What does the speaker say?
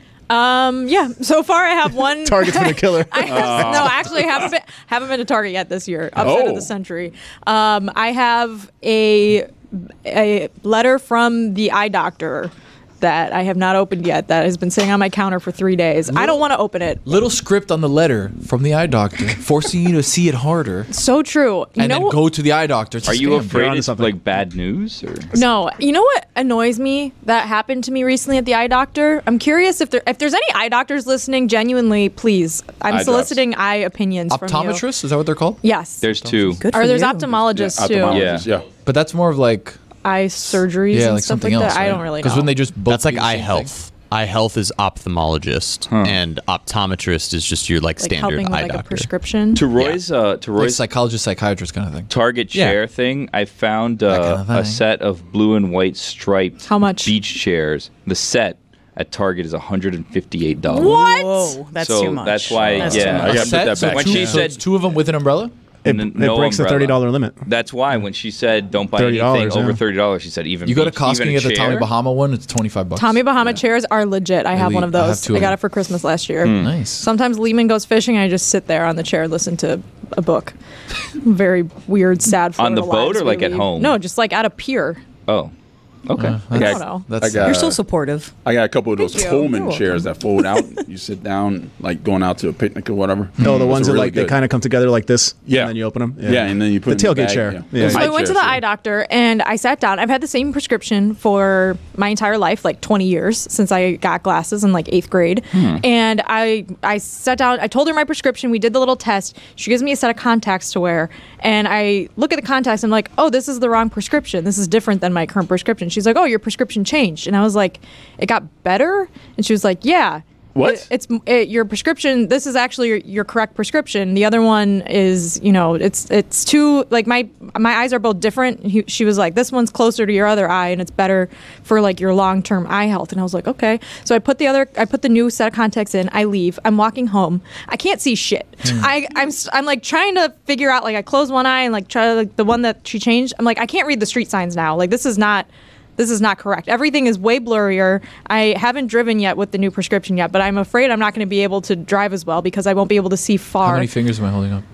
Um, yeah. So far, I have one. Target's been a killer. I Ah. have, no, actually, haven't been haven't been to Target yet this year. Upset of Oh. the century. Um, I have a a letter from the eye doctor that I have not opened yet. That has been sitting on my counter for three days. I don't want to open it. Little script on the letter from the eye doctor, forcing you to see it harder, So true. You and know, then go to the eye doctor. It's a Are you scam. afraid onto it's something. like bad news or? no. You know what annoys me that happened to me recently at the eye doctor. I'm curious if there if there's any eye doctors listening. Genuinely, please. I'm drops. soliciting eye opinions from you. Optometrist? Is that what they're called? Yes. There's two. Good or for there's you. optomeologists too. Yeah. Ophthalmologist, Yeah. But that's more of like eye surgeries yeah, and like stuff something like else. that. I right? don't really know. Because when they just both That's like do the eye same thing. health. Eye health is ophthalmologist, and optometrist is just your like, like standard helping with eye like a doctor. prescription. To Roy's, uh, to Like Roy's psychologist, psychiatrist kind of thing. Target Yeah. chair thing, I found uh, That kinda a thing. set of blue and white striped How much? beach chairs. The set at Target is $158. What? Whoa, that's So too much. that's why, That's yeah, too I gotta A put much. set? that So back. When two- she so said- it's two of them with an umbrella. It, n- it no breaks the umbrella. thirty dollar limit. That's why when she said don't buy $30, anything over yeah. thirty dollars, she said even You go to beach- even Costco and a you get the Tommy chair? Bahama one. It's twenty five bucks. Tommy Bahama chairs are legit. I have Elite. one of I have those. two I, of got them. it for Christmas last year. Hmm. Nice. Sometimes Lehman goes fishing and I just sit there on the chair and listen to a book. Very weird, sad. On Florida the boat lives or, we like, at lead. home? No, just like at a pier. Oh, okay. okay. I don't know. That's I got- You're Uh, so supportive. I got a couple of those Thank you. Coleman You're chairs that fold out. you sit down, like going out to a picnic or whatever. No, Oh, the Those ones are that really like they good. kind of come together like this. Yeah. and then you open them. Yeah, and then you put the them in tailgate the chair. bag, yeah. Yeah. Those So Eye I went to the chairs, yeah. eye doctor and I sat down. I've had the same prescription for my entire life, like 20 years since I got glasses in like eighth grade. And I I sat down. I told her my prescription. We did the little test. She gives me a set of contacts to wear, and I look at the contacts. and I'm like, oh, this is the wrong prescription. This is different than my current prescription. She's like, oh, your prescription changed. And I was like, it got better. And she was like, yeah. What? It's it, your prescription. This is actually your, your correct prescription. The other one is, you know, it's it's too like my my eyes are both different. He, she was like, this one's closer to your other eye, and it's better for like your long term eye health. And I was like, okay. So I put the other, I put the new set of contacts in. I leave. I'm walking home. I can't see shit. I I'm s- I'm like trying to figure out like I close one eye and like try to like the one that she changed. I'm like I can't read the street signs now. Like this is not this is not correct. Everything is way blurrier. I haven't driven yet with the new prescription yet, but I'm afraid I'm not going to be able to drive as well because I won't be able to see How far. many fingers am I holding up?